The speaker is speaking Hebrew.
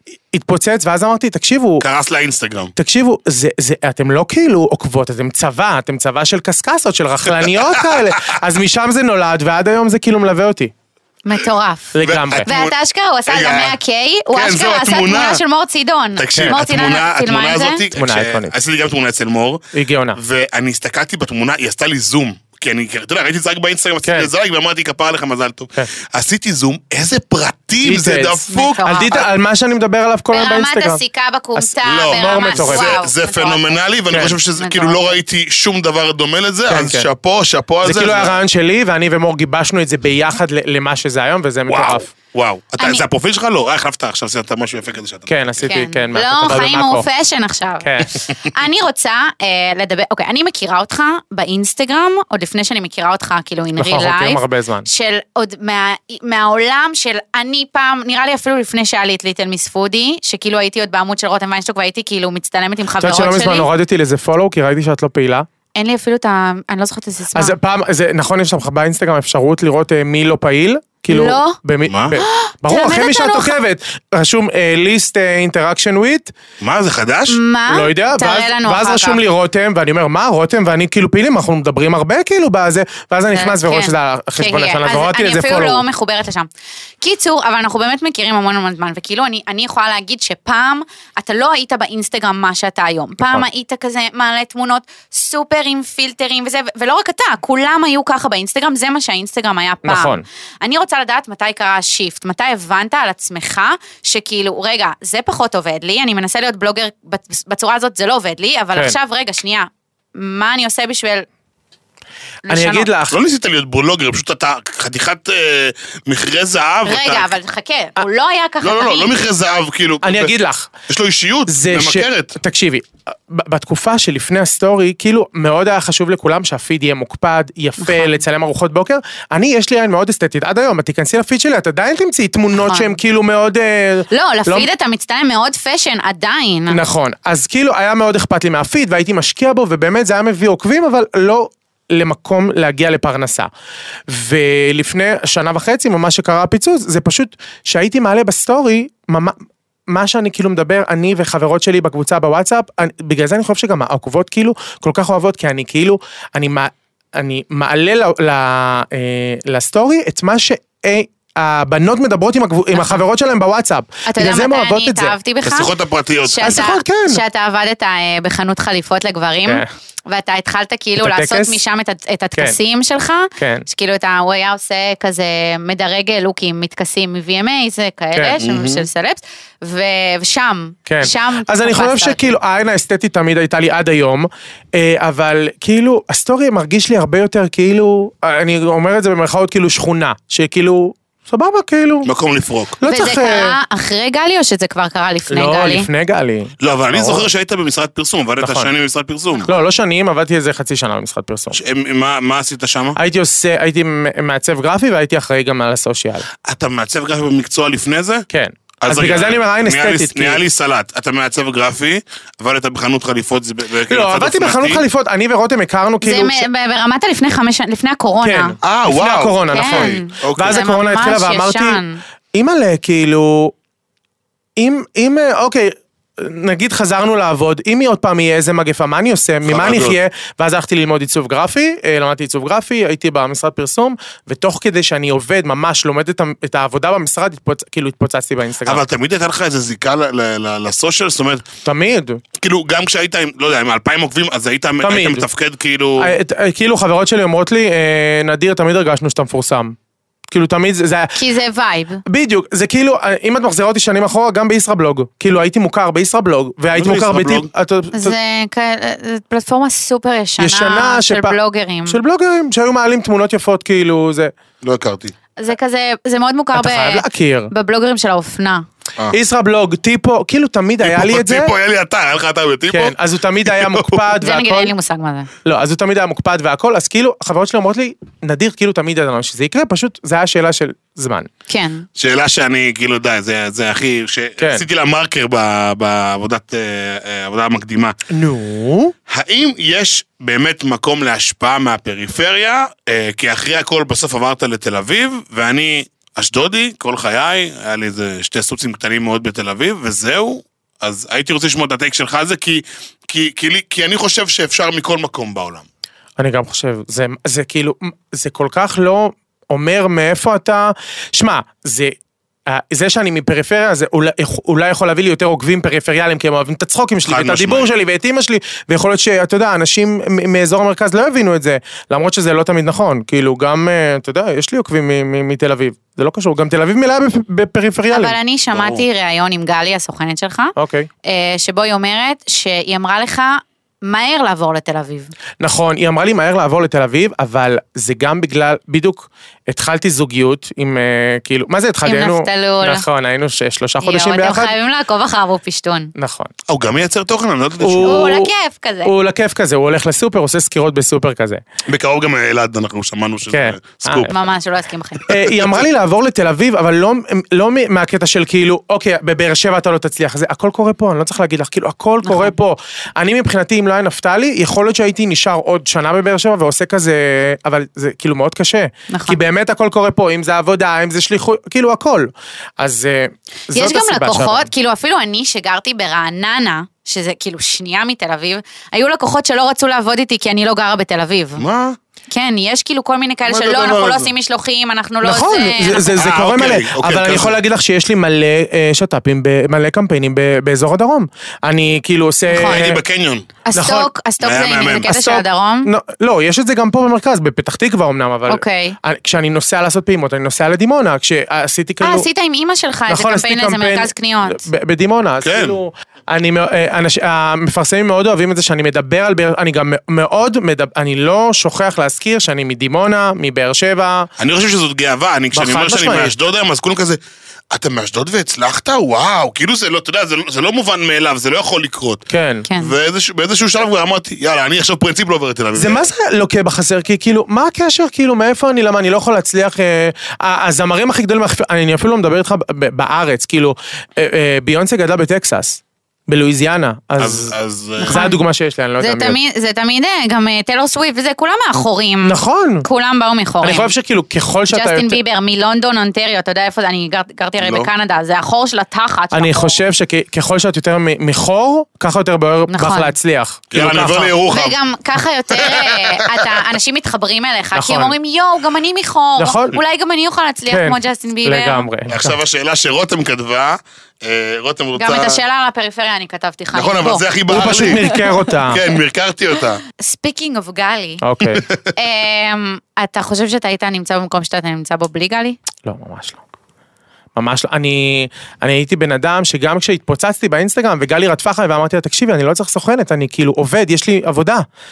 התפוצץ ואז אמרתי תקשיבו, קרס לאינסטגרם. תקשיבו, זה, זה, אתם לא כאילו עוקבות, אתם צבא, אתם צבא של קסקסות, של רכלניות כאלה. אז משם זה נולד, ועד היום זה כאילו מלווה אותי. מטורף. לגמרי. ואת- ואתה אשכרה, הוא עשה רגע. גם 100K, הוא כן, זו אשכרה עשה התמונה. תמונה של מור צידון. תקשיב, מור צידון התמונה, צילמה התמונה את זה? הזאת, תמונה כש- איקונית. עשיתי גם תמונה אצל מור, היא גאונה. ואני הסתכלתי בתמונה, היא עשתה לי זום, כי אני, אתה יודע, ראיתי את זה רק באינסטגרם, עשיתי כן. את זה רק ואמרתי, כפרה לך מזל טוב. כן. עשיתי זום, איזה פרטים, זה דיטלס. דפוק. מטורף. על, דיטה- על מה שאני מדבר עליו כל היום ברמת באינסטגרם. הסיכה בכומתה, לא, מור ברמת... מטורף. זה- וואו, זה מטורף. פנומנלי, ואני כן. חושב שזה מטורף. כאילו לא ראיתי שום דבר דומה לזה, כן, אז כן. שאפו, שאפו על זה. זה כאילו היה רעיון שלי, ואני ומור גיבשנו את זה ביחד ל- למה שזה היום, וזה וואו, מטורף. וואו. אתה- אני- זה הפרופיל שלך? לא, אה, החלפת עכשיו, עשית משהו יפה כזה שאתה... כן, עשיתי, כן, לא, מהכתבה חיים במאקו. הוא פאשן עכשיו. כן. אני רוצה אה, לדבר, אוקיי, אני מכירה אותך באינסטגרם, עוד לפני שאני מכירה אותך, כאילו, in real life. נכון, אנחנו מכירים הרבה זמן. של עוד מה, מהעולם של אני פעם, נראה לי אפילו לפני שהיה לי את ליטל מיס פודי, שכאילו הייתי עוד בעמוד של רותם ויינשטוק והייתי כאילו מצטלמת עם את יודעת חברות שלא שלי. אה. מזמן הורדתי לזה follow, כי ראיתי שאת לא פעילה. אין לי אפילו את ה... אני לא זוכרת את הסיסמה. אז פעם, זה- נכון, יש לך באינסטגרם אפשרות לראות אה, מי לא פעיל? כאילו, לא. במי- מה? ב- ברור, תלמד אחרי מי שאת אותנו. עוקבת. רשום אה, ליסט אינטראקשן וויט, מה, זה חדש? מה? לא יודע, אה? תראה ואז, לנו ואז אחר כך. רשום לי רותם, ואני אומר, מה, רותם ואני כאילו פעילים, אנחנו מדברים הרבה כאילו בזה, ואז אני נכנס ורואה כן. שזה על החשבון כן, השנה, אז אז הורדתי לזה אני אפילו פולו. לא מחוברת לשם. קיצור, אבל אנחנו באמת מכירים המון המון זמן, וכאילו אני, אני יכולה להגיד שפעם אתה לא היית באינסטגרם מה שאתה היום. נכון. פעם היית כזה מעלה תמונות סופר עם פילטרים וזה, ו- ולא רק אתה, כולם היו ככה באינסטגרם, זה מה שהאינסטגרם היה פעם. נכון. אני רוצה רוצה לדעת מתי קרה השיפט, מתי הבנת על עצמך שכאילו, רגע, זה פחות עובד לי, אני מנסה להיות בלוגר בצ- בצורה הזאת, זה לא עובד לי, אבל כן. עכשיו, רגע, שנייה, מה אני עושה בשביל... אני לשנות? אגיד לך, לא ניסית להיות בולוגר, פשוט אתה חתיכת אה, מכרה זהב. רגע, אתה- אבל חכה, הוא לא היה ככה לא, לא, לא, תמיד. לא מכרה זהב, כאילו... אני ב- אגיד לך. יש לו אישיות, זה ש... ממכרת. תקשיבי, ב- בתקופה שלפני הסטורי, כאילו, מאוד היה חשוב לכולם שהפיד יהיה מוקפד, יפה, נכון. לצלם ארוחות בוקר. אני, יש לי עין מאוד אסתטית. עד היום, את תיכנסי לפיד שלי, את עדיין תמצאי תמונות נכון. שהן כאילו מאוד... אה, לא, לפיד אתה מצטלם מאוד פשן, עדיין. נכון. אז כאילו, היה מאוד אכפת לי מהפיד, והייתי משקיע בו, ובאמת זה היה מביא עוקבים, אבל לא... למקום להגיע לפרנסה. ולפני שנה וחצי, ממש שקרה הפיצוץ, זה פשוט שהייתי מעלה בסטורי, ממש... מה שאני כאילו מדבר, אני וחברות שלי בקבוצה בוואטסאפ, אני, בגלל זה אני חושב שגם העוקבות כאילו כל כך אוהבות, כי אני כאילו, אני, מע- אני מעלה ל, ל, אה, לסטורי את מה שהבנות מדברות עם, הגב, עם החברות שלהן בוואטסאפ. נכון. אתה בגלל יודע זה הן אוהבות מתי אני את זה. התאהבתי בך? בשיחות הפרטיות. שאתה- השיחות, כן. שאתה עבדת אה, בחנות חליפות לגברים, כן. ואתה התחלת כאילו את הטקס? לעשות משם את ה- את הטקסים שלך, כן. שכאילו אתה, הוא היה עושה כזה מדרג לוקים מטקסים מ-VMA, זה כן. כאלה, שם- של סלפס, ו- ושם, כן. שם אז אני חושב תפסת אותי. שכאילו העין האסתטית תמיד הייתה לי עד היום, אה, אבל כאילו הסטורי מרגיש לי הרבה יותר כאילו, אה, אני אומר את זה במרכאות כאילו שכונה, שכאילו, סבבה כאילו, מקום לפרוק. לא וזה צריך... אה, קרה אחרי גלי או שזה כבר קרה לפני לא, גלי? לפני גלי. לא, אבל אני ברור. זוכר שהיית במשרד פרסום, עבדת נכון. שנים במשרד פרסום. לא, לא שנים, עבדתי איזה חצי שנה במשחק פרסום. ש- אה, מה- מה עשית שם? הייתי עושה, הייתי מ- מעצב גרפי והייתי אחראי גם על הסושיאל. אתה מעצב גרפי במקצוע לפני זה? כן. אז אז רגע, בגלל זה אני אומר עין נראה לי- אסתטית. נראה כאילו. לי סלט. אתה מעצב גרפי, עבדת בחנות חליפות. זה ב- ב- כאילו, לא, קצת עבדתי אופנתי. בחנות חליפות, אני ורותם הכרנו זה כאילו... ש- מ- ב- ברמת הלפני חמש שנים, לפני הקורונה. כן. אה, לפני וואו. הקורונה, כן. נכון. אוקיי. ואז זה הקורונה ממש התחילה ואמרתי, ישן. אימא'לה, כאילו, אם, אם, אה, אוקיי. נגיד חזרנו לעבוד, אם היא עוד פעם יהיה איזה מגפה, מה אני עושה? ממה אני חרדות. אחיה? ואז הלכתי ללמוד עיצוב גרפי, אה, למדתי עיצוב גרפי, הייתי במשרד פרסום, ותוך כדי שאני עובד, ממש לומד את, ה- את העבודה במשרד, התפוצ... כאילו התפוצצתי באינסטגרם. אבל תמיד הייתה לך איזה זיקה ל- ל- ל- לסושיאל? זאת אומרת, תמיד. כאילו, גם כשהיית עם, לא יודע, עם 2,000 עוקבים, אז היית היית מתפקד כאילו... אה, את- אה, כאילו חברות שלי אומרות לי, אה, נדיר, תמיד הרגשנו שאתה מפורסם. כאילו תמיד זה, זה היה, כי זה וייב. בדיוק, זה כאילו, אם את מחזירה אותי שנים אחורה, גם בישראבלוג. כאילו הייתי מוכר בישראבלוג, והייתי מה זה מוכר בטיפ... ישראבלוג? אתה- אתה- זה כאלה- זה פלטפורמה סופר ישנה, ישנה של שפ- בלוגרים. של בלוגרים, שהיו מעלים תמונות יפות, כאילו, זה... לא הכרתי. זה כזה, זה מאוד מוכר אתה ב- חייב להכיר. בבלוגרים של האופנה. אה. ישראבלוג, טיפו, כאילו תמיד היה לי את זה. טיפו, היה לי אתר, היה לך אתר בטיפו? כן, אז הוא תמיד היה מוקפד זה נגיד והכל. אין לי מושג מה זה. לא, אז הוא תמיד היה מוקפד והכל, אז כאילו, החברות שלי אומרות לי, נדיר, כאילו תמיד ידענו שזה יקרה, פשוט זה היה שאלה של זמן. כן. שאלה שאני, כאילו, די, זה- זה הכי... ש- כן. עשיתי לה מרקר ב- בעבודת אה, אה, עבודה מקדימה. נו? האם יש באמת מקום להשפעה מהפריפריה? אה, כי אחרי הכל בסוף עברת לתל אביב, ואני אשדודי כל חיי, היה לי איזה שתי סוצים קטנים מאוד בתל אביב, וזהו. אז הייתי רוצה לשמוע את הטייק שלך על זה, כי, כי, כי, לי- כי אני חושב שאפשר מכל מקום בעולם. אני גם חושב, זה, זה כאילו, זה כל כך לא אומר מאיפה אתה... שמע, זה... אה, זה שאני מפריפריה זה אולי, אולי יכול להביא לי יותר עוקבים פריפריאליים כי הם אוהבים את הצחוקים שלי חד ואת הדיבור משמעית. שלי ואת אימא שלי ויכול להיות שאתה יודע אנשים מ- מאזור המרכז לא יבינו את זה למרות שזה לא תמיד נכון כאילו גם אה, אתה יודע יש לי עוקבים מ- מ- מתל אביב זה לא קשור גם תל אביב מלאה בפ- בפריפריאליים. אבל אני שמעתי ראיון עם גלי, הסוכנת שלך, אוקיי אה, שבו היא אומרת שהיא אמרה לך מהר לעבור לתל אביב. נכון, היא אמרה לי מהר לעבור לתל אביב, אבל זה גם בגלל, בדיוק התחלתי זוגיות עם אה, כאילו, מה זה התחלתי? עם היינו- נפתלול. נכון, היינו ש- שלושה חודשים יואו, אתם ביחד. חייבים לעקוב אחריו, הוא פשטון. נכון. הוא גם מייצר תוכן, אני לא יודע הוא- שהוא... הוא לכיף כזה. הוא לכיף כזה, הוא הולך לסופר, עושה סקירות בסופר כזה. בקרוב גם אלעד, אנחנו שמענו שזה כן. סקופ. אה, ממש, הוא לא יסכים בחיים. אה, היא אמרה לי לעבור לתל אביב, אבל לא, לא מ- מהקטע של כאילו, אוקיי, בבאר שבע אתה לא תצליח, זה הכל קורה פה, אני לא צריך להגיד לך, כאילו, הכל נכון. קורה פה. אני מבחינתי, אם לא היה נפתלי, יכול להיות שהייתי נשאר עוד שנה בבאר שבע ועושה כזה, אבל זה כאילו מאוד קשה. נכון. כי באמת הכל קורה פה, אם זה עבודה, אם זה שליחות, כאילו הכל. אז אה, זאת יש גם הסיבה לקוחות, שעברתי. כאילו אפילו אני שגרתי ברעננה, שזה כאילו שנייה מתל אביב, היו לקוחות שלא רצו לעבוד איתי כי אני לא גרה בתל אביב. מה? כן, יש כאילו כל מיני כאלה מה זה שלא, הדבר אנחנו לא הזה? עושים משלוחים, אנחנו לא... נכון, זה, זה- זה- זה אה, קורה אוקיי, מלא. אוקיי, אבל אני כן. יכול להגיד לך שיש לי מלא אה, שת"פים, ב- מלא קמפיינים ב- באזור הדרום. אני כאילו עושה... נכון. הייתי בקניון. נכון. הסטוק, הסטוק היה זה עם מהמם. הקטע של הסטוק- הדרום. לא, לא, יש את זה גם פה במרכז, בפתח תקווה אמנם, אבל... אוקיי. אני- כשאני נוסע לעשות פעימות, אני נוסע לדימונה, כשעשיתי כאילו... נכון, אה, עשית עם אימא שלך איזה עשיתי קמפיין לאיזה מרכז קניות. ב- בדימונה, אז כן. כאילו, אני, מאו- אה, אנש, המפרסמים מאוד אוהבים את זה שאני מדבר על באר, אני גם מאוד, מדבר, אני לא שוכח להזכיר שאני מדימונה, מבאר שבע, אני חושב שזאת גאווה, אני כשאני בחד אומר שאני משמעית. מאשדוד היום, אז כולם כזה, אתה מאשדוד והצלחת? וואו, כאילו זה לא, אתה יודע, זה לא- זה לא מובן מאליו, זה לא יכול לקרות. כן. כן. ואיזשהו- באיזשהו שלב כבר אמרתי, יאללה, אני עכשיו פרינציפ לא עובר את תל אביב. זה מה זה לוקה בחסר? כי כאילו, מה הקשר? כאילו, מאיפה אני? למה אני לא יכול להצליח? אה, ה- הזמרים הכי גדולים, אני אפילו לא מדבר איתך ב- בארץ, כאילו, אה, אה, ביונסה גדלה בטקסס, בלואיזיאנה, אז, אז אז... אה, זו הדוגמה שיש לי, אני לא נכון. זה יודע מי עוד. תמיד, זה תמיד, אה, גם אה, טיילור סוויפט וזה, כולם מאחורים. נכון. כולם באו מחורים. אני חושב שכאילו, ככל שאתה... ג'סטין יותר- ביבר מלונדון, אונטריו, אתה יודע איפה זה? אני גר- גרתי הרי לא. בקנדה, זה החור של התחת. של אני החור. חושב שככל שאת יותר מ- מחור, ככה יותר בוער בך נכון. להצליח. כאילו, יאללה, אני ככה. עובר לירוחם. וגם ככה יותר, אה, אתה, אנשים מתחברים אליך, כי נכון. הם אומרים, יואו, גם אני מחור, נכון. אולי גם אני אוכל להצליח כן, כמו ג'סטין ביבר. לגמרי. עכשיו השאלה שרותם כתבה, אה, רותם רוצה... גם את השאלה על הפריפריה אני כתבתי לא. לך. נכון, אני אבל פה. זה הכי הוא בער לי. פשוט מרקר אותה. כן, מרקרתי אותה. Speaking of גלי, אוקיי. אמ, אתה חושב שאתה היית נמצא במקום שאתה נמצא בו בלי גלי? לא, ממש לא. ממש לא. אני, אני הייתי בן אדם שגם כשהתפוצצתי באינסטגרם וגלי רדפה אחריי ואמרתי לה, תקשיבי, אני לא צריך סוכנת, אני כאילו עובד, יש לי עבודה.